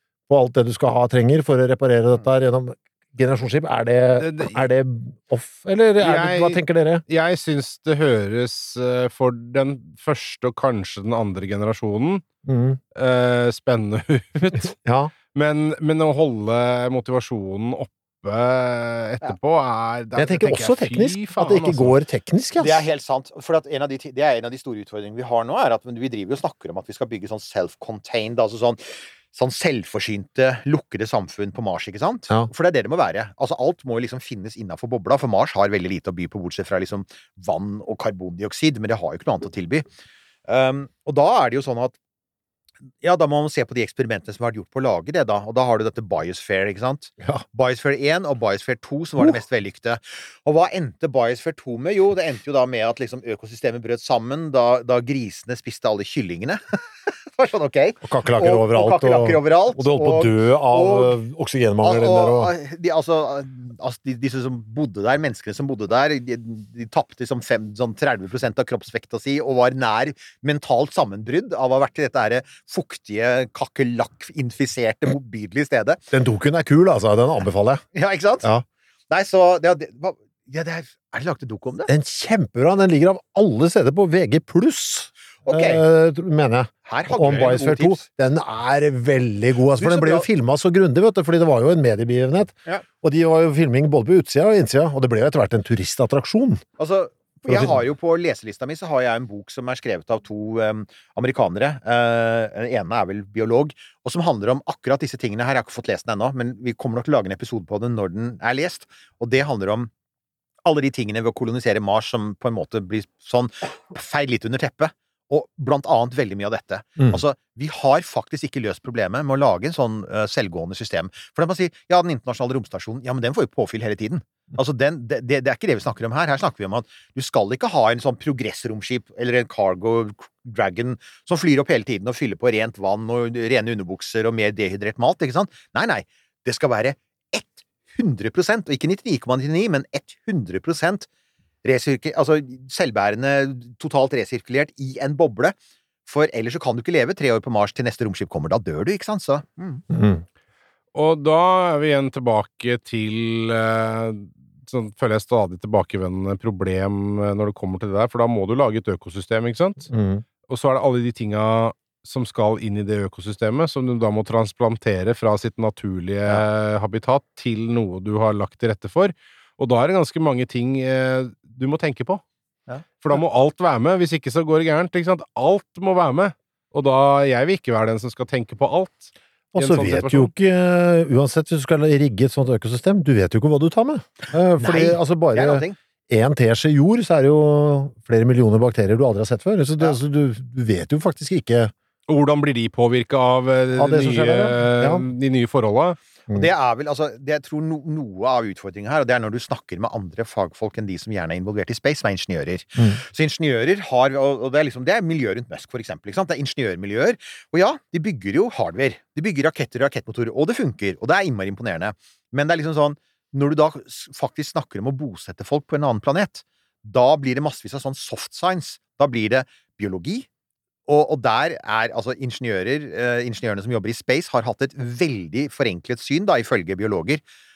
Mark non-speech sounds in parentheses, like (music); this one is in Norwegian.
på alt det du skal ha trenger for å reparere dette her gjennom generasjonsskip. Er det, er det off, eller er det, Jeg- hva tenker dere? Jeg syns det høres eh, for den første og kanskje den andre generasjonen Mm. eh, spennende (laughs) ut. Ja. Men, men å holde motivasjonen oppe etterpå er der- Jeg tenker tenker også jeg, teknisk. faen, At det ikke altså. går teknisk, Det er helt sant. For at en av de, det er en av de store utfordringene vi har nå, er at vi driver og snakker om at vi skal bygge sånn self-contained, altså sånn Sånn selvforsynte, lukkede samfunn på Mars, ikke sant? Ja. For det er det det må være. Altså Alt må liksom finnes innafor bobla, for Mars har veldig lite å by på, bortsett fra liksom vann og karbondioksid, men det har jo ikke noe annet å tilby. Um, og da er det jo sånn at ja, da må man se på de eksperimentene som har vært gjort på å lage det, da. Og da har du dette Biosphere, ikke sant? Ja. Biosphere 1 og Biosphere 2 som var det mest vellykkede. Og hva endte Biosphere 2 med? Jo, det endte jo da med at liksom økosystemet brøt sammen da, da grisene spiste alle kyllingene. (laughs) det var sånn, ok. Og kakerlakker overalt. Og og, overalt. og du holdt på å dø av oksygenmangel. Og, de, altså, altså de, disse som bodde der, menneskene som bodde der, de, de tapte liksom fem, sånn 30% av kroppsvekta si og var nær mentalt sammenbrudd av å ha vært i dette her fuktige, kakerlakkinfiserte, motbydelige stedet. den doken er kul, altså. Den anbefaler jeg. Ja, ikke sant? Ja. Nei, så det, det, ja, det er, er det lagt en dok om det? Den kjempebra. Den ligger av alle steder på VG+. Ok. eh, tro- mener jeg. Her Om Biosphere 2. tips. Den er veldig god, altså, for den ble jo filma så grundig, vet du, fordi det var jo en mediebegivenhet. Ja. Og de var jo filming både på utsida og innsida, og det ble jo etter hvert en turistattraksjon. Altså, For jeg har jo På leselista mi så har jeg en bok som er skrevet av to um, amerikanere. Uh, den ene er vel biolog, og som handler om akkurat disse tingene her. Jeg har ikke fått lest den ennå, men vi kommer nok til å lage en episode på den når den er lest. Og det handler om alle de tingene ved å kolonisere Mars som på en måte blir sånn feid litt under teppet. Og blant annet veldig mye av dette. Mm. Altså, vi har faktisk ikke løst problemet med å lage en sånn uh, selvgående system. For da man sier ja, den internasjonale romstasjonen, ja, men den får jo påfyll hele tiden. Altså, den, det, det er ikke det vi snakker om her. Her snakker vi om at du skal ikke ha en sånn progressromskip eller en cargo dragon som flyr opp hele tiden og fyller på rent vann og rene underbukser og mer dehydrert mat, ikke sant? Nei, nei. Det skal være 100% og ikke 99,99, men 100% altså selvbærende, totalt resirkulert i en boble. For ellers så kan du ikke leve tre år på Mars til neste romskip kommer. Da dør du, ikke sant? Så mm. Og da er vi igjen tilbake til eh, Sånn føler jeg stadig tilbakevendende problem eh, når det kommer til det der, for da må du lage et økosystem, ikke sant? Mm. Og så er det alle de tinga som skal inn i det økosystemet, som du da må transplantere fra sitt naturlige habitat til noe du har lagt til rette for. Og da er det ganske mange ting eh, du må tenke på. Ja. For da må alt være med, hvis ikke så går det gærent. ikke sant? Alt må være med. Og da Jeg vil ikke være den som skal tenke på alt. Og så sånn vet du jo ikke, eh, uansett hvis du skal rigge et sånt økosystem, du vet jo ikke hva du tar med. Eh, Fordi Nei, altså det bare én teskje jord, så er det jo flere millioner bakterier du aldri har sett før. Så, du, Ja. altså, du, du vet jo faktisk ikke hvordan blir de påvirka av, eh, Av de, nye, der. Ja. de nye forholda? Mm. Og det er vel, altså, det jeg tror no, noe av utfordringen her, og det er når du snakker med andre fagfolk enn de som gjerne er involvert i space, som er ingeniører. Mm. Så ingeniører har, og det er liksom, det er miljø rundt Musk, for eksempel, ikke sant? Det er ingeniørmiljøer. Og ja, de bygger jo hardware. De bygger raketter og rakettmotorer, og det funker. Og det er innmari imponerende. Men det er liksom sånn, når du da faktisk snakker om å bosette folk på en annen planet, da blir det massevis av sånn soft science. Da blir det biologi, og, og der er altså ingeniører, eh, ingeniørene som jobber i space, har hatt et veldig forenklet syn, da, ifølge biologer.